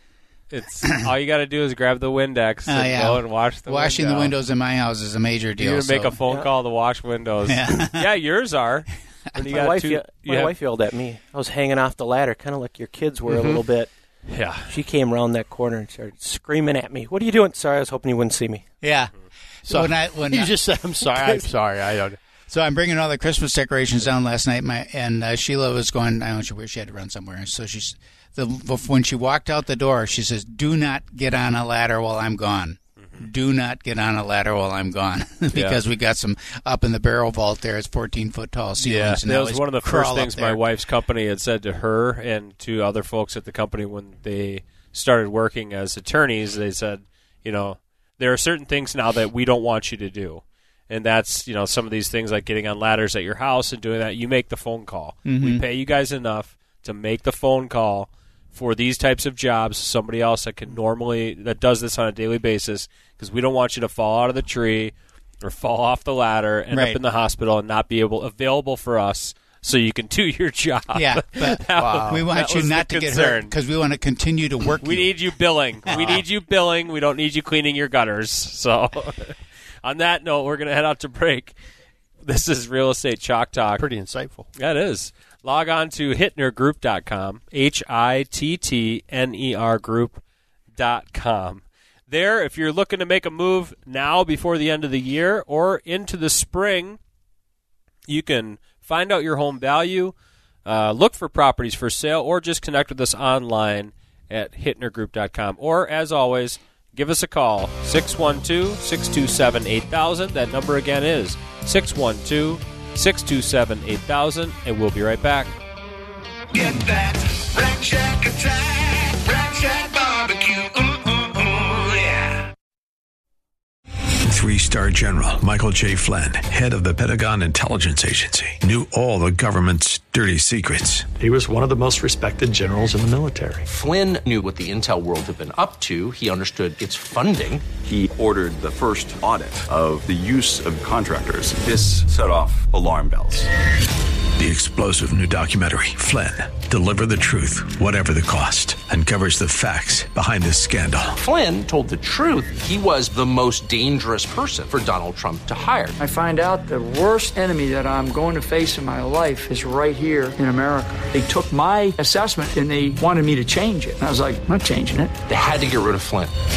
it's all you got to do is grab the Windex Oh, and yeah. go and wash the Washing window. the windows in my house is a major deal. You're gonna make so- a phone call to wash windows. Yeah. yeah, yours are. When you my got wife, two, ye- you my have- wife yelled at me. I was hanging off the ladder, kind of like your kids were a little bit. yeah. She came around that corner and started screaming at me. What are you doing? Sorry, I was hoping you wouldn't see me. Yeah. So when I when you I- just said, "I'm sorry, I'm sorry." I don't. So I'm bringing all the Christmas decorations down last night. My and uh, Sheila was going. I don't know where she had to run somewhere. So she's the when she walked out the door, she says, "Do not get on a ladder while I'm gone. do not get on a ladder while I'm gone because we got some up in the barrel vault there. It's 14 foot tall ceilings. Yeah, and that was one of the first things my wife's company had said to her and to other folks at the company when they started working as attorneys. They said, you know, there are certain things now that we don't want you to do. And that's, you know, some of these things like getting on ladders at your house and doing that. You make the phone call. Mm-hmm. We pay you guys enough to make the phone call for these types of jobs. Somebody else that can normally, that does this on a daily basis because we don't want you to fall out of the tree or fall off the ladder, and end Right. up in the hospital and not be able available for us so you can do your job. Yeah, but That- we want that you not to get hurt because we want to continue to work. We you. need you billing. We need you billing. We don't need you cleaning your gutters. So, on that note, we're going to head out to break. This is Real Estate Chalk Talk. Pretty insightful. That is. Log on to hittnergroup.com, H I T T N E R group.com. There, if you're looking to make a move now before the end of the year or into the spring, you can find out your home value, uh, look for properties for sale, or just connect with us online at hittnergroup.com. Or, as always, give us a call 612 627 8000. That number again is 612 627 8000, and we'll be right back. Get that attack, Three star general Michael J. Flynn, head of the Pentagon Intelligence Agency, knew all the government's dirty secrets. He was one of the most respected generals in the military. Flynn knew what the intel world had been up to. He understood its funding. He ordered the first audit of the use of contractors. This set off alarm bells. The explosive new documentary, Flynn, Deliver the Truth, Whatever the Cost, uncovers the facts behind this scandal. Flynn told the truth. He was the most dangerous person for Donald Trump to hire. I find out the worst enemy that I'm going to face in my life is right here in America. They took my assessment and they wanted me to change it. And I was like, I'm not changing it. They had to get rid of Flynn.